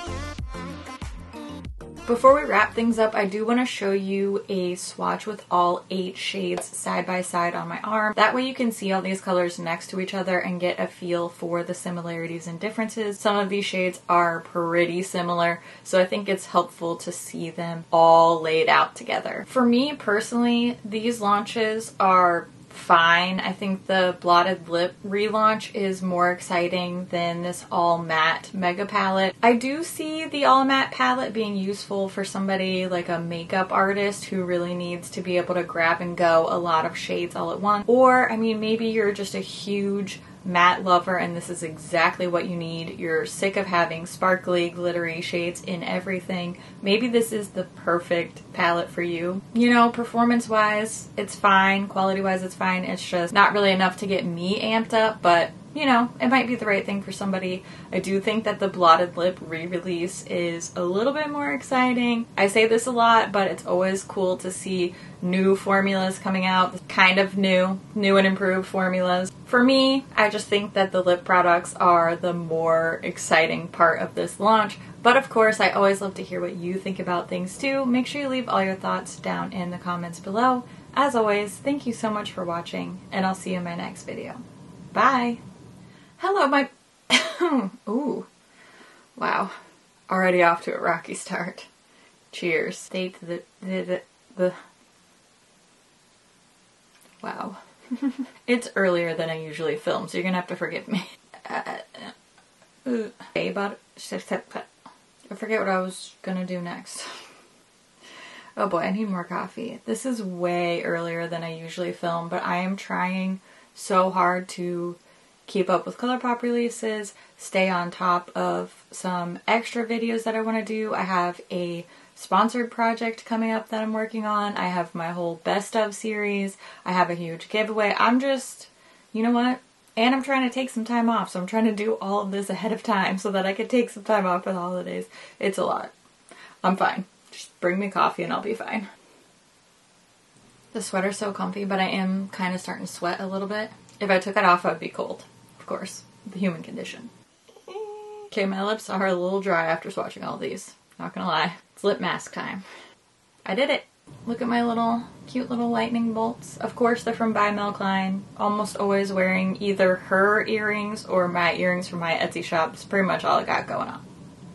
Before we wrap things up, I do want to show you a swatch with all eight shades side by side on my arm. That way you can see all these colors next to each other and get a feel for the similarities and differences. Some of these shades are pretty similar, so I think it's helpful to see them all laid out together. For me personally, these launches are fine. I think the Blotted Lip relaunch is more exciting than this all matte mega palette. I do see the all matte palette being useful for somebody like a makeup artist who really needs to be able to grab and go a lot of shades all at once. Or, I mean, maybe you're just a huge matte lover and this is exactly what you need. You're sick of having sparkly, glittery shades in everything. Maybe this is the perfect palette for you. You know, performance wise, it's fine. Quality wise, it's fine. It's just not really enough to get me amped up, but you know, it might be the right thing for somebody. I do think that the Blotted Lip re release is a little bit more exciting. I say this a lot, but it's always cool to see new formulas coming out, kind of new, new and improved formulas. For me, I just think that the lip products are the more exciting part of this launch. But of course, I always love to hear what you think about things too. Make sure you leave all your thoughts down in the comments below. As always, thank you so much for watching, and I'll see you in my next video. Bye! Hello, my. Ooh. Wow. Already off to a rocky start. Cheers. Stay to the. the, the, the. Wow. it's earlier than I usually film, so you're gonna have to forgive me. Uh, uh, but. I forget what I was gonna do next. Oh boy, I need more coffee. This is way earlier than I usually film, but I am trying so hard to keep up with ColourPop releases, stay on top of some extra videos that I want to do. I have a sponsored project coming up that I'm working on. I have my whole best of series. I have a huge giveaway. I'm just, you know what? And I'm trying to take some time off, so I'm trying to do all of this ahead of time so that I could take some time off for the holidays. It's a lot. I'm fine. Just bring me coffee and I'll be fine. The sweater's so comfy, but I am kind of starting to sweat a little bit. If I took it off, I would be cold. Course, the human condition. Okay, my lips are a little dry after swatching all these. Not gonna lie. It's lip mask time. I did it. Look at my little cute little lightning bolts. Of course, they're from By Mel Klein. Almost always wearing either her earrings or my earrings from my Etsy shop. It's pretty much all I got going on.